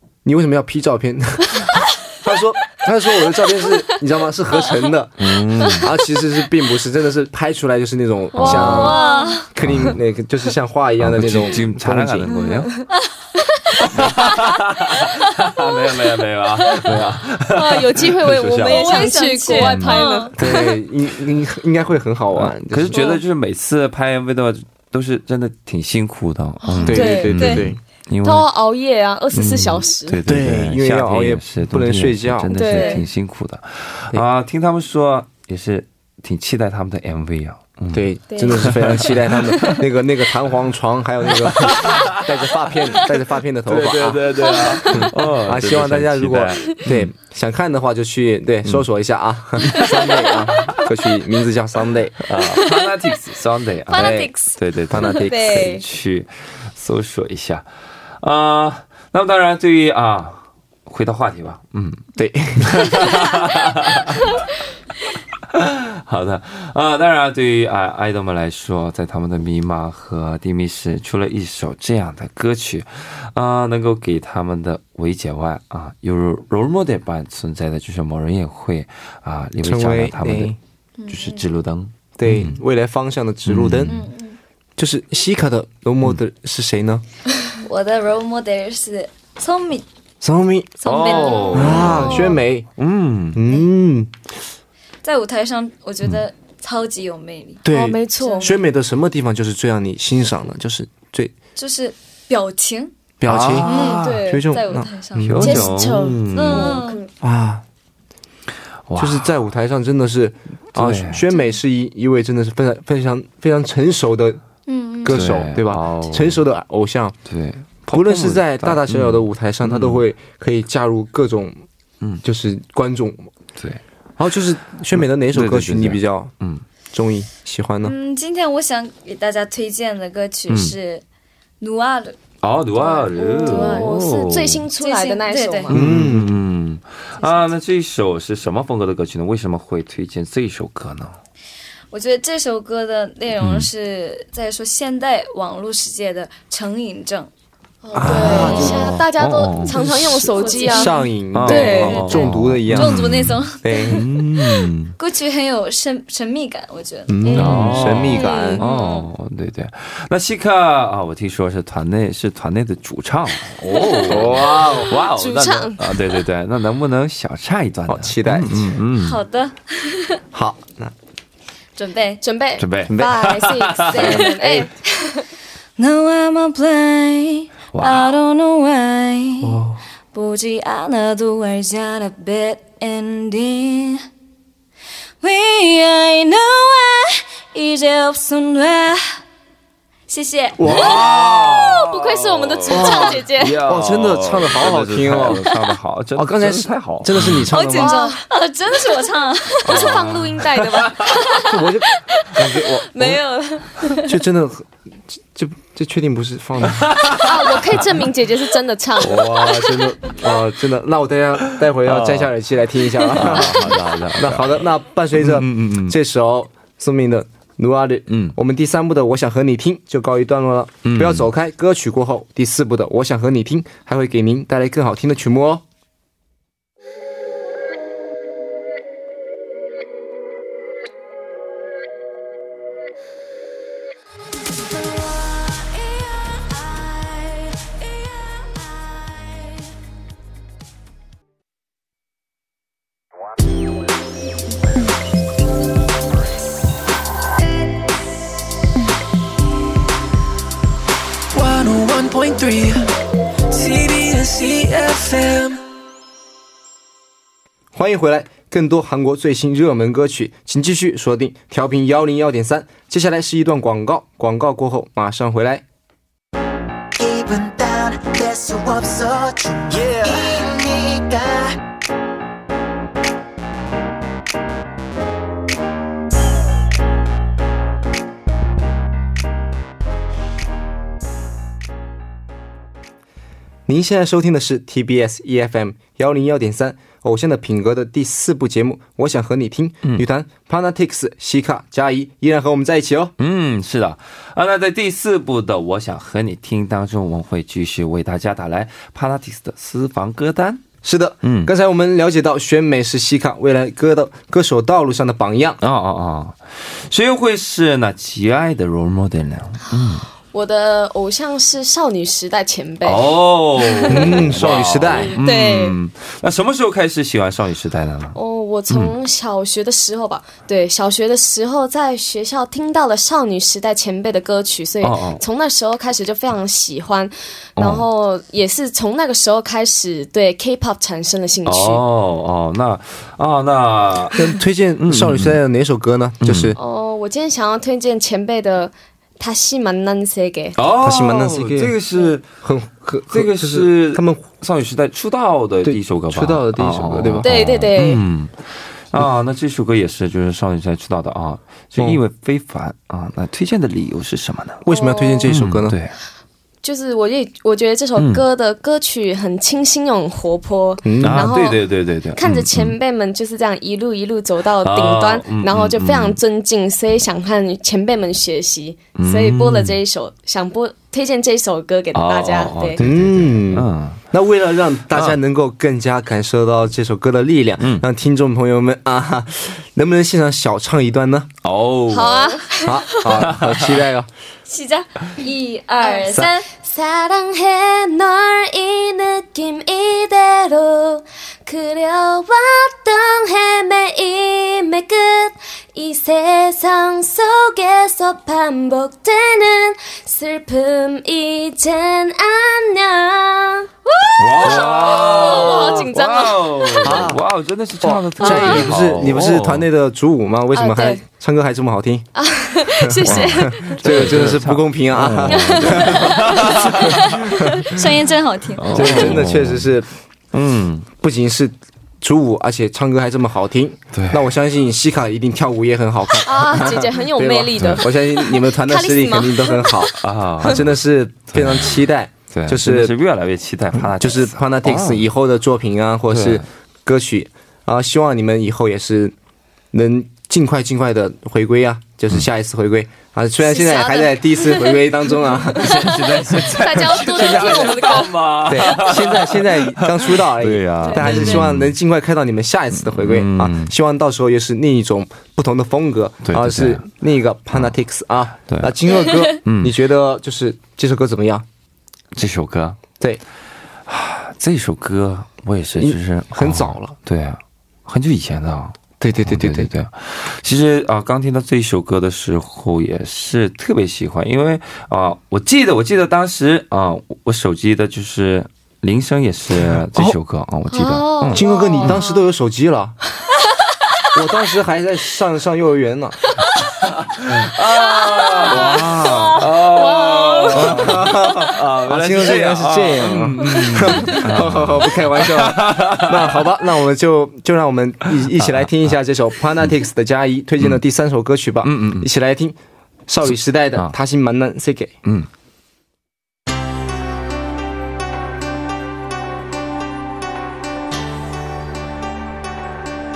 你为什么要 P 照片？他说他说我的照片是你知道吗？是合成的，然后其实是并不是，真的是拍出来就是那种像哇，肯定那个就是像画一样的那种 지금 风 자랑하는 景。 거예요? 매요 매요 매요 아, 매요 哇有机会 我也是不 我是啊们我也也想想去去嗯国外拍呢。 对，应应应该会很好玩。嗯可是就觉得就是每次拍 MV 的话，都是真的挺辛苦的，嗯，哦对对对对对对对，因为都要熬夜啊，二十四小时。对对对，因为夏要熬天夜也是，不冬能天也睡是觉真的对是挺辛苦的啊。听他们说也是挺期待他们的 MV 啊，嗯，对，对真的是非常期待他们那个那个弹簧床，还有那个带着发片带着发片的头发啊。对对啊， 哦啊，希望大家如果对想看的话，就去对搜索一下啊，Sunday 啊，歌曲名字叫 Sunday 啊，Fanatics Sunday 啊， Fanatics 对对 Fanatic，可以对去搜索一下啊、那么当然，对于啊，回到话题吧，嗯，对，好的，啊，当然，对于啊爱豆们来说，在他们的迷茫和低迷时，除了一首这样的歌曲，啊，能够给他们的慰藉外，啊，犹如 role model 般存在的，就是某人也会啊，因为照成亮为他们哎的就是嗯指路灯。对未来方向的指路灯。就是西卡的 role model 是谁呢我的 role model 是聪明？Zombie 聪明。哦啊，宣美，嗯，嗯，在舞台上，我觉得超级有魅力，对，哦，没错，选美的什么地方就是最让你欣赏的，就是最就是表情，表情，啊嗯，对就，这在舞种台上，有接种受嗯，嗯啊，哇就是在舞台上真的是啊，对宣美是一一位真的是非常非常非常成熟的嗯歌手，对对吧哦？成熟的偶像，对，无论是在大大小小的舞台上，他都会可以加入各种，嗯就是观众。对，然后哦就是宣美的哪首歌曲对对对你对比较嗯中意喜欢 呢？嗯，今天我想给大家推荐的歌曲是《努阿鲁》，哦，努尔，我是最新 出来的那一首最新对嘛对，嗯，哦嗯啊，那这一首是什么风格的歌曲呢？为什么会推荐这一首歌呢？我觉得这首歌的内容是在说现代网络世界的成瘾症，对，现在大家哦都常常用手机啊，上瘾哦对哦中毒的一样，中毒那种。对，嗯， 歌曲很有神神秘感，我觉得。哎哦嗯，神秘感，哦，对对，那西卡啊，我听说是团内是团内的 主唱哦，哇哦哇哦，主那唱能啊，对对对，那能不能小唱一段呢好？期待。嗯，好的，好，那准备。准备准备 five six seven eight， Now 네. I'm a play. 와. I don't know why. 보지 않아도 알잖아 bad ending. We I know I 이제 없어 나.谢谢。哦，不愧是我们的主唱姐姐，哇真的唱得好好听哦真的是太唱的好，真的哦，刚才真是的太好，真的是你唱的吗？张，啊，真的是我唱啊！不是放录音带的吧？我就感觉 我没有就真的很，这这这确定不是放的啊，我可以证明姐姐是真的唱的。 哇，真的哇，真的。那我等一下待会要摘下耳机来听一下嗯 啊啊。好的好的，那好的，那伴随着这首宋明的《努阿里》，嗯我们第三部的《我想和你听》就告一段落了。不要走开，歌曲过后，第四部的《我想和你听》还会给您带来更好听的曲目哦。 101.3 CBS EFM 欢迎回来！更多韩国最新热门歌曲，请继续锁定调频幺零幺点三。接下来是一段广告，广告过后马上回来。 기분 다운될수 없어 중이니까 您现在收听的是 TBS EFM E 幺零幺点三《偶像的品格》的第四部节目，我想和你听。嗯女团 Panatix、西卡、佳怡依然和我们在一起哦。嗯，是的，啊，那在第四部的《我想和你听》当中，我们会继续为大家带来 Panatix 的私房歌单。是的，嗯刚才我们了解到选美是西卡未来歌的歌手道路上的榜样。哦哦哦，谁又会是那极爱的 role model 呢？我的偶像是少女时代前辈，哦，嗯，少女时代，对。嗯，那什么时候开始喜欢少女时代的呢？哦，我从小学的时候吧，对，小学的时候在学校听到了少女时代前辈的歌曲，所以哦哦从那时候开始就非常喜欢，然后也是从那个时候开始对 K-pop 产生了兴哦趣。哦，那啊那跟推嗯荐少女时代的哪首歌呢？就是哦，我今天想要推荐前辈的《他西蛮难塞给》。哦， 다시만난세계 这个是很很这个就是他们少女时代出道的对第一首歌吧？出道的第一首歌哦对吧对对对嗯。啊，那这首歌也是，就是少女时代出道的啊，就意味非凡啊。那推荐的理由是什么呢？为什么要推荐这一首歌呢？嗯对，就是我也我觉得这首歌的歌曲很清新又很活泼，嗯然啊，后对对对对对，看着嗯前辈们就是这样一路一路走到顶端，哦嗯然后就非常尊敬，所以想看前辈们学习，所以播了这一首，想播推荐这一首歌给大家。哦哦哦对，对嗯嗯，那为了让大家能够更加感受到这首歌的力量，让听众朋友们啊，哈，能不能现场小唱一段 呢？哦，好啊，好，好，好期待哦！起家一二三。 사랑해 널 이 느낌 이대로 그려왔던 헤매임의 끝 이 세상 속에서 반복되는 슬픔 이젠 안녕 哇，哇好紧张啊哦，哇，真的是唱的特别佳好。怡，啊你不是你不是团内的主舞吗？为什么还、啊对啊唱歌还这么好听？ 谢谢，这个真的是不公平啊！哈哈声音真好听，这个真的确实是，哦嗯，不仅是主舞，而且唱歌还这么好听。对那我相信西卡一定跳舞也很好看，啊， 姐姐很有对吧魅力的对。我相信你们团的实力肯定都很好啊啊！真的是非常期 待，对，就真的是是越嗯来越期待帕拉，就是 Panatix 以后的作品啊，或者是对歌曲啊，希望你们以后也是能尽快尽快的回归啊，嗯就是下一次回归啊。虽然现在还在第一次回归当中 啊，大家要多多听我们的歌。吗？对，现在现在刚出道而已，对呀但还是希望能尽快看到你们下一次的回归啊嗯！希望到时候又是另一种不同的风格，对对啊对嗯是另一个 Panatix 啊。对嗯那今后的歌，你觉得就是这首歌怎么样？这首歌，对，这首歌我也是，你就是很早了哦对，很久以前的啊。对对对对对对，其实啊、刚听到这一首歌的时候也是特别喜欢，因为啊、我记得我记得当时啊、我我手机的就是铃声也是这首歌啊、我记得，嗯金哥哥，你当时都有手机 了，我当时还在上上幼儿园呢。啊，嗯原啊，来金哥是哥原这来样是这样啊，好好好，不开玩笑了。那好吧，那我们就就让我们一一起来听一下这首 Panatix 的佳怡推荐的第三首歌曲吧。嗯嗯嗯一起来听少女时代的啊《他心蛮难 C 给》。嗯。